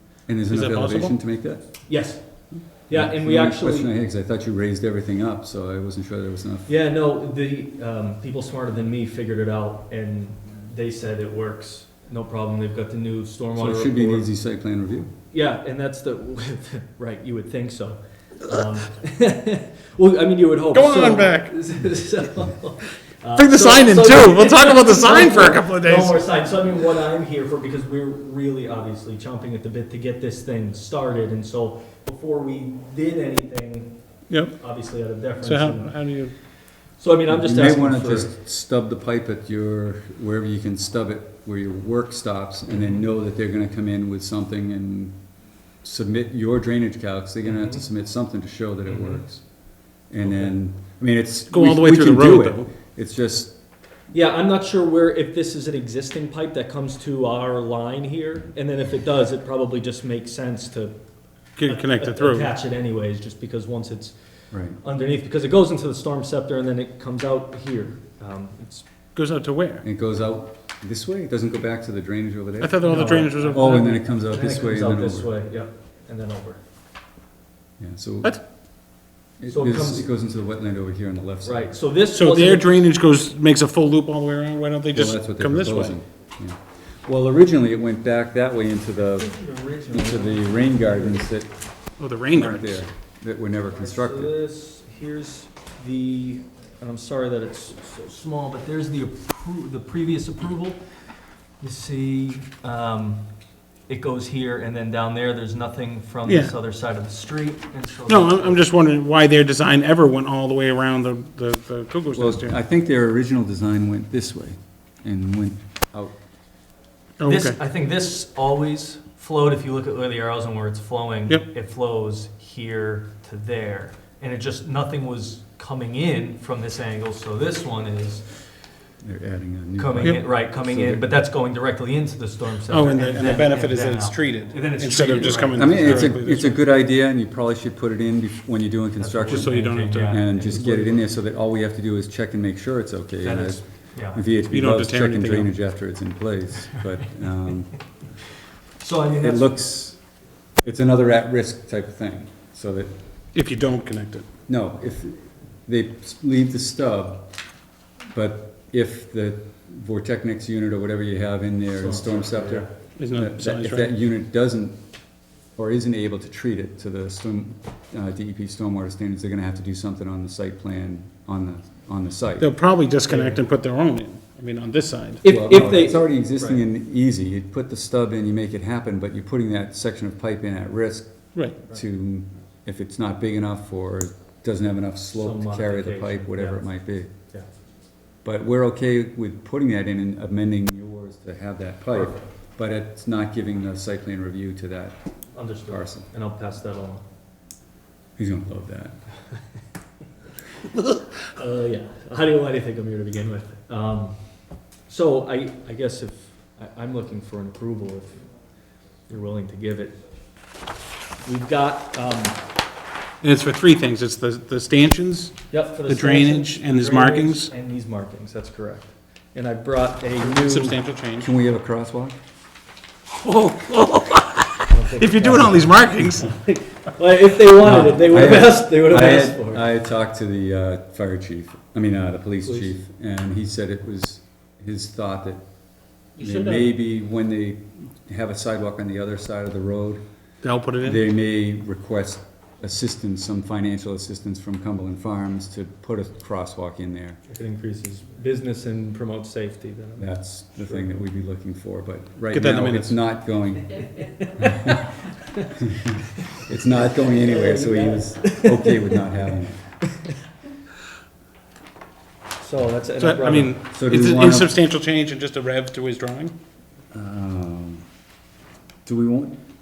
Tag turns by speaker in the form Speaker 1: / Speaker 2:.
Speaker 1: And there's
Speaker 2: Is
Speaker 1: enough
Speaker 2: that possible?
Speaker 1: elevation to make that?
Speaker 3: yes. Yeah, and we
Speaker 1: My Question I
Speaker 3: actually,
Speaker 1: had, 'cause I thought you raised everything up, so I wasn't sure there was enough.
Speaker 3: yeah, no, the, um, people smarter than me figured it out, and they said it works, no problem, they've got the new
Speaker 1: So
Speaker 3: stormwater
Speaker 1: it should be an
Speaker 3: report.
Speaker 1: easy site plan review.
Speaker 3: Yeah, and that's the, right, you would think so. Um, Well, I mean, you would hope.
Speaker 2: Go on
Speaker 3: so-
Speaker 2: back.
Speaker 3: so, uh,
Speaker 2: Bring the
Speaker 3: so-
Speaker 2: sign in
Speaker 3: so-
Speaker 2: too. We'll talk about the sign for a couple of
Speaker 3: No
Speaker 2: days.
Speaker 3: more signs. So I mean, what I'm here for, because we're really obviously chomping at the bit to get this thing started, and so before we did anything,
Speaker 2: Yep.
Speaker 3: obviously out of deference.
Speaker 2: So how,
Speaker 3: and-
Speaker 2: how do you,
Speaker 3: So I mean, I'm just
Speaker 1: You may
Speaker 3: asking
Speaker 1: wanna
Speaker 3: for,
Speaker 1: just stub the pipe at your, wherever you can stub it, where your work stops, and then know that they're gonna come in with something and submit your drainage calcs, they're gonna have to
Speaker 3: Mhm.
Speaker 1: submit something to show that it
Speaker 3: Mhm.
Speaker 1: works. And
Speaker 3: Okay.
Speaker 1: then, I mean, it's.
Speaker 2: go
Speaker 1: we-
Speaker 2: all the way
Speaker 1: we
Speaker 2: through the
Speaker 1: can do
Speaker 2: road
Speaker 1: it.
Speaker 2: though.
Speaker 1: It's just,
Speaker 3: yeah, I'm not sure where, if this is an existing pipe that comes to our line here, and then if it does, it probably just makes sense to.
Speaker 2: Get
Speaker 3: a-
Speaker 2: connected through.
Speaker 3: Attach it anyways, just because once it's
Speaker 1: right,
Speaker 3: underneath, because it goes into the storm scepter and then it comes out here. Um, it's,
Speaker 2: Goes out to where?
Speaker 1: And it goes out this way, it doesn't go back to the drainage over
Speaker 2: I
Speaker 1: there?
Speaker 2: thought all the
Speaker 3: No.
Speaker 2: drainage was
Speaker 1: Oh,
Speaker 2: over
Speaker 1: and then
Speaker 2: there.
Speaker 1: it comes out
Speaker 3: and then it
Speaker 1: this way
Speaker 3: comes
Speaker 1: and
Speaker 3: out
Speaker 1: then
Speaker 3: this
Speaker 1: over.
Speaker 3: way, yep, and then over.
Speaker 1: Yeah, so.
Speaker 2: What?
Speaker 1: It
Speaker 3: So it
Speaker 1: is-
Speaker 3: comes-
Speaker 1: it goes into the wetland over here on the left side.
Speaker 3: Right, so this
Speaker 2: So their
Speaker 3: wasn't,
Speaker 2: drainage goes, makes a full loop all the way around. Why don't they
Speaker 1: Well,
Speaker 2: just
Speaker 1: that's what they're
Speaker 2: come this way?
Speaker 1: proposing. Yeah. Well, originally, it went back that way into the, into the rain gardens that
Speaker 2: Oh, the rain
Speaker 1: aren't
Speaker 2: gardens.
Speaker 1: there, that were never
Speaker 3: so
Speaker 1: constructed.
Speaker 3: this, here's the, and I'm sorry that it's so small, but there's the appro, the previous approval. You see, um, it goes here and then down there, there's nothing from this
Speaker 2: Yeah.
Speaker 3: other side of the street, and so.
Speaker 2: No, I'm, I'm just wondering why their design ever went all the way around the, the, the Kugel's nest
Speaker 1: Well,
Speaker 2: here.
Speaker 1: I think their original design went this way and went out.
Speaker 2: Oh,
Speaker 3: This,
Speaker 2: okay.
Speaker 3: I think this always flowed, if you look at where the arrows and where it's flowing.
Speaker 2: Yep.
Speaker 3: It flows here to there, and it just, nothing was coming in from this angle, so this one is
Speaker 1: They're adding a new.
Speaker 3: coming
Speaker 2: Yep.
Speaker 3: in, right, coming
Speaker 1: So
Speaker 3: in,
Speaker 1: there-
Speaker 3: but that's going directly into the storm center.
Speaker 2: Oh, and the, and the
Speaker 3: then-
Speaker 2: benefit
Speaker 3: and
Speaker 2: is that
Speaker 3: then
Speaker 2: it's
Speaker 3: out.
Speaker 2: treated.
Speaker 3: And then it's
Speaker 2: Instead of
Speaker 3: treated,
Speaker 2: just
Speaker 3: right.
Speaker 2: coming
Speaker 1: I mean, it's
Speaker 2: directly
Speaker 1: a,
Speaker 2: this
Speaker 1: it's a
Speaker 2: way.
Speaker 1: good idea, and you probably should put it in bef- when you're doing
Speaker 3: That's what
Speaker 1: construction.
Speaker 3: we're
Speaker 2: Just so you don't have to-
Speaker 3: thinking, yeah.
Speaker 1: And just get it in there so that all we have to do is check and make sure it's okay.
Speaker 3: That
Speaker 1: And I-
Speaker 3: is, yeah,
Speaker 1: VHB
Speaker 2: You don't have
Speaker 1: loves
Speaker 2: to tear
Speaker 1: checking
Speaker 2: anything up.
Speaker 1: drainage after it's in place, but, um,
Speaker 3: so I mean,
Speaker 1: it
Speaker 3: that's,
Speaker 1: looks, it's another at-risk type of thing, so that
Speaker 2: If you don't connect it.
Speaker 1: No, if, they leave the stub, but if the Vortechnics unit or whatever you have in there, the storm scepter,
Speaker 2: There's no
Speaker 1: that- that-
Speaker 2: signs,
Speaker 1: if
Speaker 2: right?
Speaker 1: that unit doesn't, or isn't able to treat it to the storm, uh, DEP stormwater standards, they're gonna have to do something on the site plan, on the, on the site.
Speaker 2: They'll probably disconnect and put their own in, I mean, on this side.
Speaker 3: if,
Speaker 1: Well, no,
Speaker 3: if they,
Speaker 1: It's already existing and easy, you put the stub in, you make it happen, but you're putting that section of pipe in at risk
Speaker 2: Right,
Speaker 1: to, if it's not big enough or doesn't have enough slope
Speaker 3: Some
Speaker 1: to carry the
Speaker 3: modification,
Speaker 1: pipe, whatever
Speaker 3: yeah.
Speaker 1: it might be.
Speaker 3: Yeah.
Speaker 1: But we're okay with putting that in and amending yours to have that pipe,
Speaker 3: Perfect.
Speaker 1: but it's not giving the site plan review to that
Speaker 3: understood,
Speaker 1: parcel.
Speaker 3: and I'll pass that on.
Speaker 1: He's gonna love that.
Speaker 3: Uh, yeah, how do you, why do you think I'm here to begin with? Um, so I, I guess if, I, I'm looking for an approval if you're willing to give it. We've got, um,
Speaker 2: and it's for three things, it's the, the stanchions,
Speaker 3: yep, for the.
Speaker 2: The drainage and these
Speaker 3: drainage
Speaker 2: markings?
Speaker 3: And these markings, that's correct. And I brought a new.
Speaker 2: substantial change.
Speaker 1: Can we have a crosswalk? Oh.
Speaker 2: If you're doing all these markings,
Speaker 3: Well, if they wanted it, Uh, they would have
Speaker 1: I had-
Speaker 3: asked, they would have
Speaker 1: I
Speaker 3: asked
Speaker 1: had,
Speaker 3: for it.
Speaker 1: I had talked to the, uh, fire chief, I mean, uh, the police
Speaker 3: Police.
Speaker 1: chief, and he said it was his thought that
Speaker 3: You should have.
Speaker 1: maybe when they have a sidewalk on the other side of the road,
Speaker 2: they'll put it in.
Speaker 1: They may request assistance, some financial assistance from Cumberland Farms to put a crosswalk in there.
Speaker 3: If it increases business and promotes safety, then. I'm-
Speaker 1: That's the thing that we'd be looking for, but right
Speaker 2: Get that in the
Speaker 1: now,
Speaker 2: minutes.
Speaker 1: it's not going. It's not going anywhere, so he was okay with not having it.
Speaker 3: So that's. and
Speaker 2: So,
Speaker 3: brought
Speaker 2: I
Speaker 3: a-
Speaker 2: mean,
Speaker 1: So do
Speaker 2: it's
Speaker 1: we
Speaker 2: an
Speaker 1: wanna-
Speaker 2: insubstantial change and just a rev to his drawing?
Speaker 1: Um, Do we want,